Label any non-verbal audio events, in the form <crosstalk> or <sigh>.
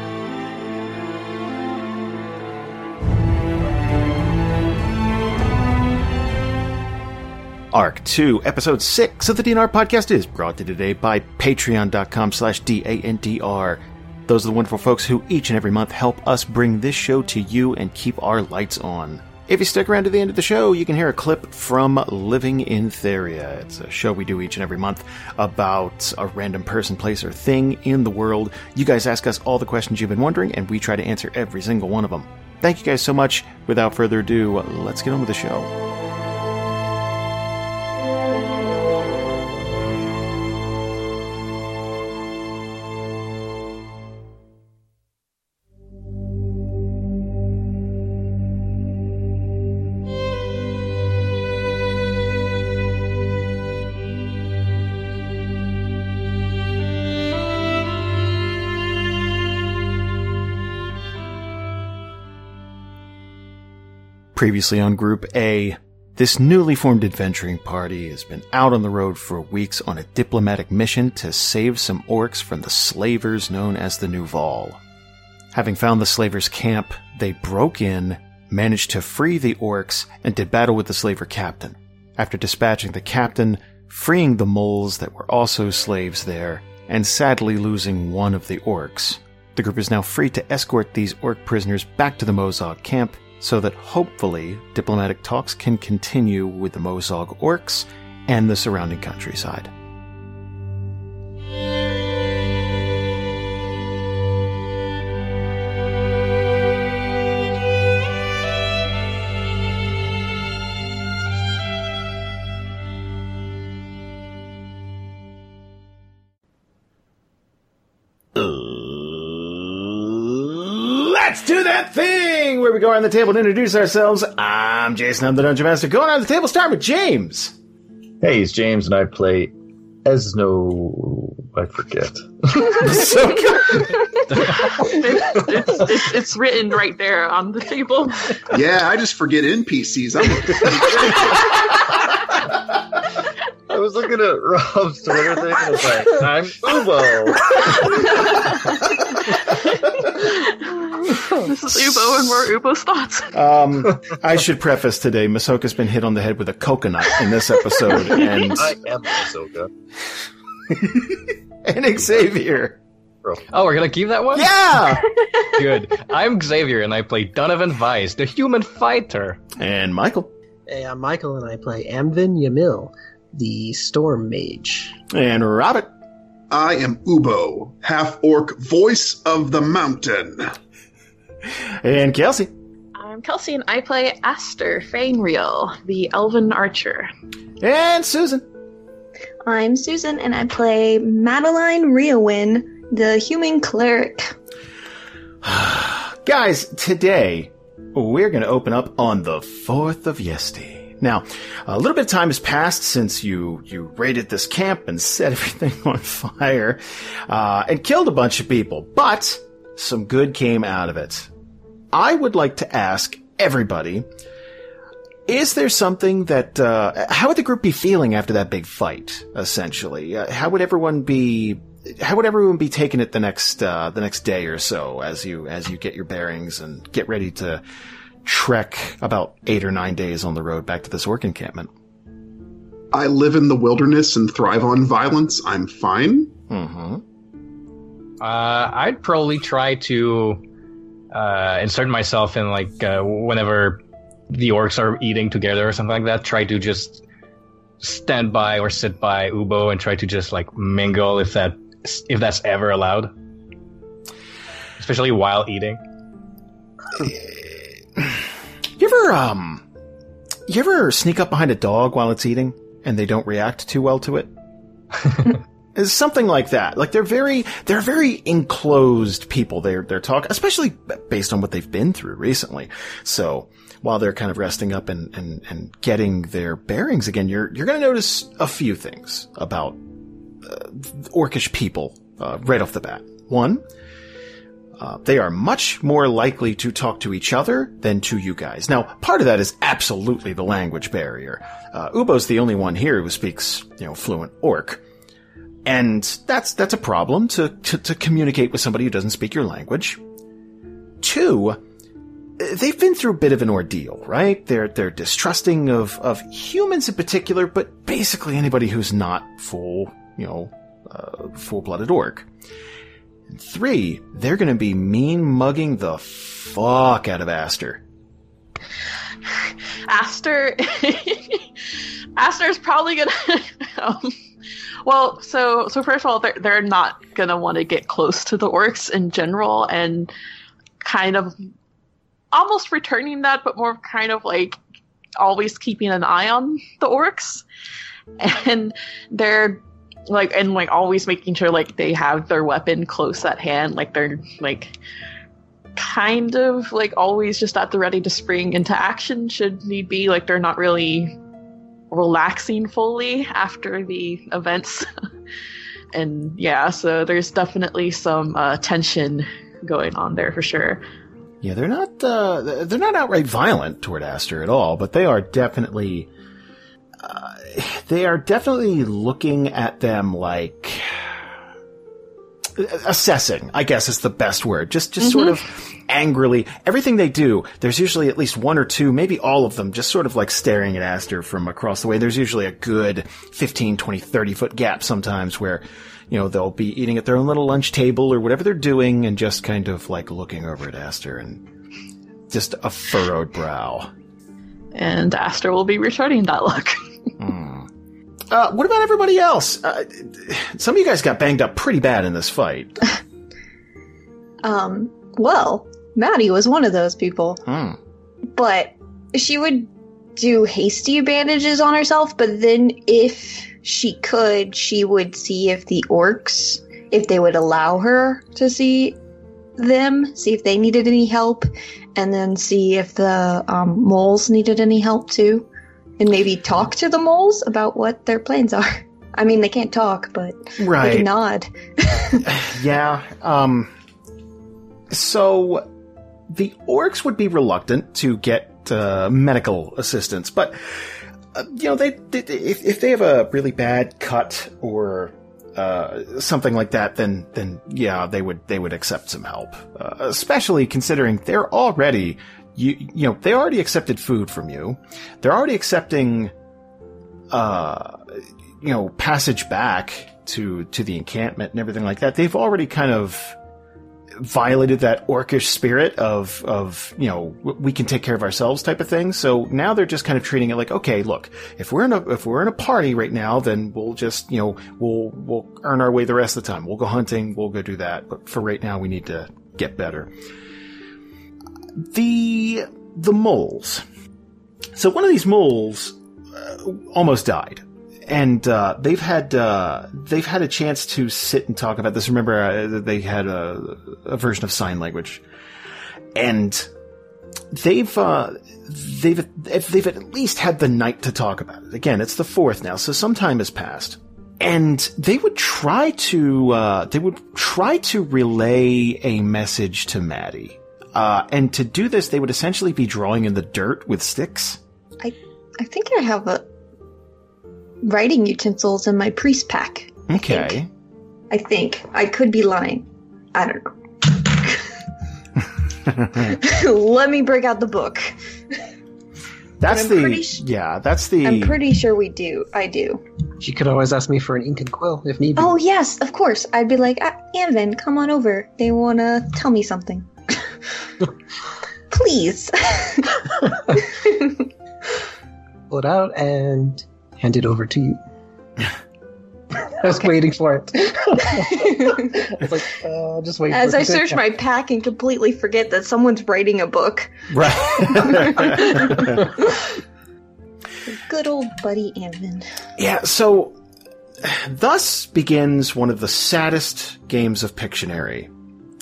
Arc 2, Episode 6 of the DNR podcast is brought to you today by patreon.com slash D-A-N-D-R. Those are the wonderful folks who each and every month help us bring this show to you and keep our lights on. If you stick around to the end of the show, you can hear a clip from Living in Theria. It's a show we do each and every month about a random person, place, or thing in the world. You guys ask us all the questions you've been wondering, and we try to answer every single one of them. Thank you guys so much. Without further ado, let's get on with the show. Previously on Group A, this newly formed adventuring party has been out on the road for weeks on a diplomatic mission to save some orcs from the slavers known as the Nuval. Having found the slavers' camp, they broke in, managed to free the orcs, and did battle with the slaver captain. After dispatching the captain, freeing the moles that were also slaves there, and sadly losing one of the orcs, the group is now free to escort these orc prisoners back to the Mozogg camp so that hopefully diplomatic talks can continue with the Mozogg orcs and the surrounding countryside. Let's do that thing where we go around the table and introduce ourselves. I'm Jason, I'm the Dungeon Master. Going around the table, start with James. Hey, it's James, and I play Esno. I forget. <laughs> So it's, it's, it's, it's written right there on the table. Yeah, I just forget NPCs. I'm <laughs> I was looking at Rob's Twitter thing, and I was like, I'm Uboh. <laughs> This is Uboh and more Uboh's thoughts. Um, I should preface today, Masoka's been hit on the head with a coconut in this episode, <laughs> and, I am Masoka. <laughs> and Xavier. Oh, we're gonna keep that one? Yeah! Good. I'm Xavier, and I play Donovan Vice, the human fighter. And Michael. Hey, I'm Michael, and I play Amvin Yamil, the Storm Mage. And Robert. I am Uboh, half orc voice of the mountain. And Kelsey. I'm Kelsey and I play Aster Fainreal, the elven archer. And Susan. I'm Susan and I play Madeline Riowin, the human cleric. <sighs> Guys, today we're going to open up on the 4th of Yesti. Now, a little bit of time has passed since you, you raided this camp and <laughs> set everything on fire, uh, and killed a bunch of people, but some good came out of it. I would like to ask everybody, is there something that, uh, how would the group be feeling after that big fight, essentially? Uh, how would everyone be, how would everyone be taking it the next, uh, the next day or so as you, as you get your bearings and get ready to trek about eight or nine days on the road back to this orc encampment? I live in the wilderness and thrive on violence. I'm fine. Mm-hmm. Uh, I'd probably try to uh, insert myself in, like, uh, whenever the orcs are eating together or something like that. Try to just stand by or sit by Uboh and try to just, like, mingle if that if that's ever allowed. Especially while eating. You ever, um, you ever sneak up behind a dog while it's eating and they don't react too well to it? <laughs> It's something like that. Like they're very, they're very enclosed people. They're, they're talking, especially based on what they've been through recently. So while they're kind of resting up and, and, and getting their bearings again, you're, you're going to notice a few things about uh, orcish people uh, right off the bat. One, uh, they are much more likely to talk to each other than to you guys. Now, part of that is absolutely the language barrier. Uh, Uboh's the only one here who speaks, you know, fluent Orc. And that's, that's a problem to, to, to communicate with somebody who doesn't speak your language. Two, they've been through a bit of an ordeal, right? They're, they're distrusting of, of humans in particular, but basically anybody who's not full, you know, uh, full-blooded orc. Three, they're gonna be mean mugging the fuck out of Aster. <sighs> Aster, <laughs> Aster's probably gonna. <laughs> Um, well, so so first of all, they're they're not gonna want to get close to the orcs in general, and kind of almost returning that, but more kind of like always keeping an eye on the orcs, <laughs> and they're like and like always making sure like they have their weapon close at hand, like they're like kind of like always just at the ready to spring into action should need be like they're not really relaxing fully after the events. <laughs> And yeah so there's definitely some uh, tension going on there for sure. Yeah, they're not, uh, they're not outright violent toward Aster at all, but they are definitely, uh, they are definitely looking at them like, assessing, I guess is the best word. Just, just sort of angrily. Everything they do, there's usually at least one or two, maybe all of them, just sort of like staring at Aster from across the way. There's usually a good 15, 20, 30 foot gap sometimes where, you know, they'll be eating at their own little lunch table or whatever they're doing and just kind of like looking over at Aster and just a furrowed brow. And Aster will be returning that look <laughs> Uh, what about everybody else? Uh, some of you guys got banged up pretty bad in this fight. <laughs> Um, well, Maddy was one of those people, Hmm. but she would do hasty bandages on herself, but then if she could, she would see if the orcs, if they would allow her to see them, see if they needed any help, and then see if the um, moles needed any help too, and maybe talk to the moles about what their plans are. <laughs> I mean, they can't talk, but they Right. can nod. <laughs> Yeah. Um. So the orcs would be reluctant to get uh, medical assistance, but uh, you know they, they if, if they have a really bad cut or uh, something like that, then then yeah, they would they would accept some help, uh, especially considering they're already you you know they already accepted food from you, they're already accepting uh you know passage back to to the encampment and everything like that. They've already kind of violated that orcish spirit of of you know we can take care of ourselves type of thing. So now they're just kind of treating it like okay, look, if we're in a if we're in a party right now, then we'll just you know we'll we'll earn our way the rest of the time. We'll go hunting, we'll go do that. But for right now, we need to get better. The the moles. So one of these moles uh, almost died and uh, they've had uh, they've had a chance to sit and talk about this. Remember, uh, they had a, a version of sign language, and they've uh, they've they've at least had the night to talk about it. Again, it's the fourth now, so some time has passed, and they would try to uh, they would try to relay a message to Maddy. Uh, and to do this, they would essentially be drawing in the dirt with sticks. I I think I have a writing utensils in my priest pack. Okay. I think. I could be lying. I don't know. <laughs> Let me break out the book. That's the pretty sh- yeah. That's the I'm pretty sure we do. I do. She could always ask me for an ink and quill if need be. Oh, yes, of course. I'd be like, ah, Amvin, come on over. They want to tell me something. <laughs> Please. <laughs> Pull it out and hand it over to you. <laughs> I was waiting for it. <laughs> I was like, uh, just wait. As for I to search take- my pack and completely forget that someone's writing a book. right. <laughs> Good old buddy Amvin. yeah. So, thus begins one of the saddest games of Pictionary.